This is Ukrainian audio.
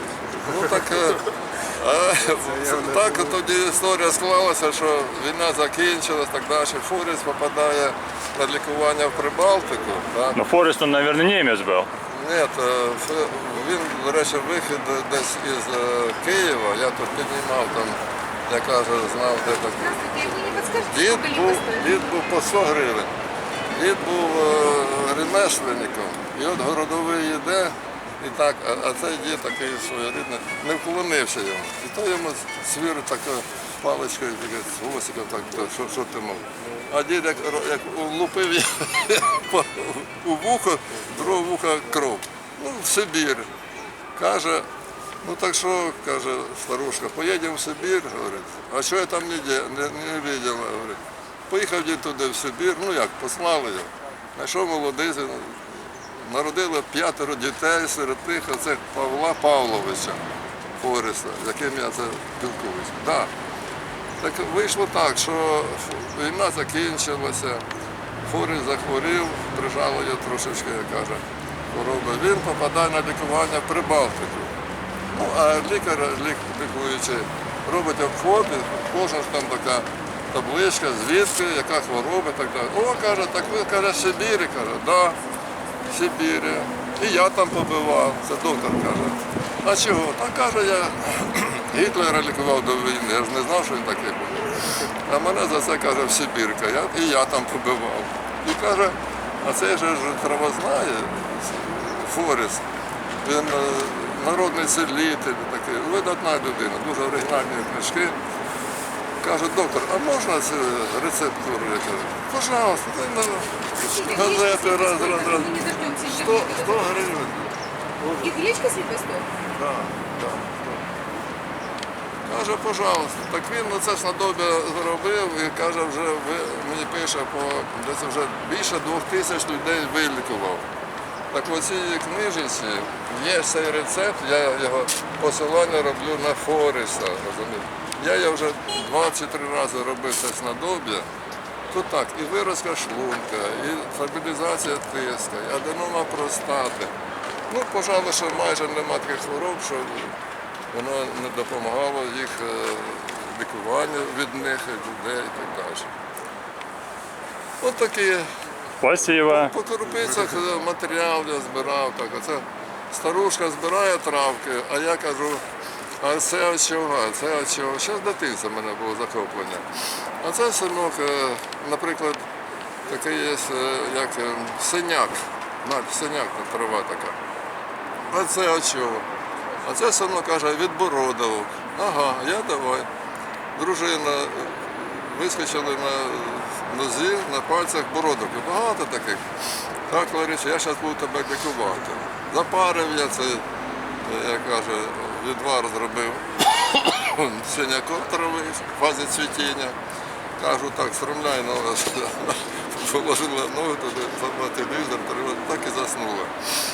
Ну так е, А так тоді історія склалася, що війна закінчилась, так далі. Фуріс попадає на лікування в Прибалтику. Так? Ну, Форест, он, наверное, немец был. Ні, він, до речі, вихід десь із е, Києва. Я тут піднімав там, я кажу, знав, де так. Дід був, дід був по 100 гривень. Дід був е, ремесленником. І от городовий йде, і так, а, а цей дід такий своєрідний, не вклонився йому. І то йому свір такою паличкою, таке, з гвоздиком, так, то, що, що ти мов. А дід як, як лупив у вухо, другого вуха кров. Ну, в Сибір. Каже, ну так що, каже старушка, поїдемо в Сибір, говорить. А що я там не, не, не видела, говорить. Поїхав дід туди в Сибір, ну як, послали його. Знайшов молодий, народили п'ятеро дітей, серед тих оце Павла Павловича Фореста, з яким я це спілкуюся. Да. Так вийшло так, що війна закінчилася, Форест захворів, прижало його трошечки, як каже, хвороби. Він попадає на лікування в Прибалтику. Ну, а лікар, лік- лікуючий, робить обход, кожна ж там така табличка, звідки, яка хвороба і так далі. О, каже, так ви каже, Сибірі, каже, да, Сибірі. І я там побивав, це доктор каже. А чого? Та каже, я Гітлера лікував до війни, я ж не знав, що він такий був. А мене за це каже в Сибірка, я, і я там побивав. І каже, а це же ж травознає, Форест. Він е, народний целитель, такий, видатна людина, дуже оригінальні книжки. Каже, доктор, а можна це рецептуру? Я кажу, пожалуйста, на газети раз, раз, раз. Мы не дождемся. 100, 100 гривень. И гречка стоит? Да, да, да. Каже, пожалуйста, так він на це снадоб'я зробив і каже, вже мені пише, по десь вже більше двох тисяч людей вилікував. Так в цій книжці є цей рецепт, я його посилання роблю на Фореста, розумієте. Я вже 23 рази робив це снадоб'я. Тут так, і виразка шлунка, і стабілізація тиска, і аденома простати. Ну, пожалуй, що майже нема таких хвороб, що воно не допомагало їх е, лікуванню від них, людей і так далі. От такі Спасибо. по крупицях е, матеріал я збирав. Так. Оце старушка збирає травки, а я кажу, а це от чого, це от чого. Ще з дитинства в мене було захоплення. А це синок, е, наприклад, такий є, е, як синяк. Синяк трава така. А це от чого? А це синок каже, від бородавок. Ага, я давай. Дружина вискочили на нозі, на пальцях бородок. Багато таких. Так, Лариса, я зараз буду тебе лікувати. Запарив я це, е, як каже, відвар зробив синяком трави в фазі цвітіння. Кажу, так, стромляй ногу. Положила ногу туди, забрала телевізор, так і заснула.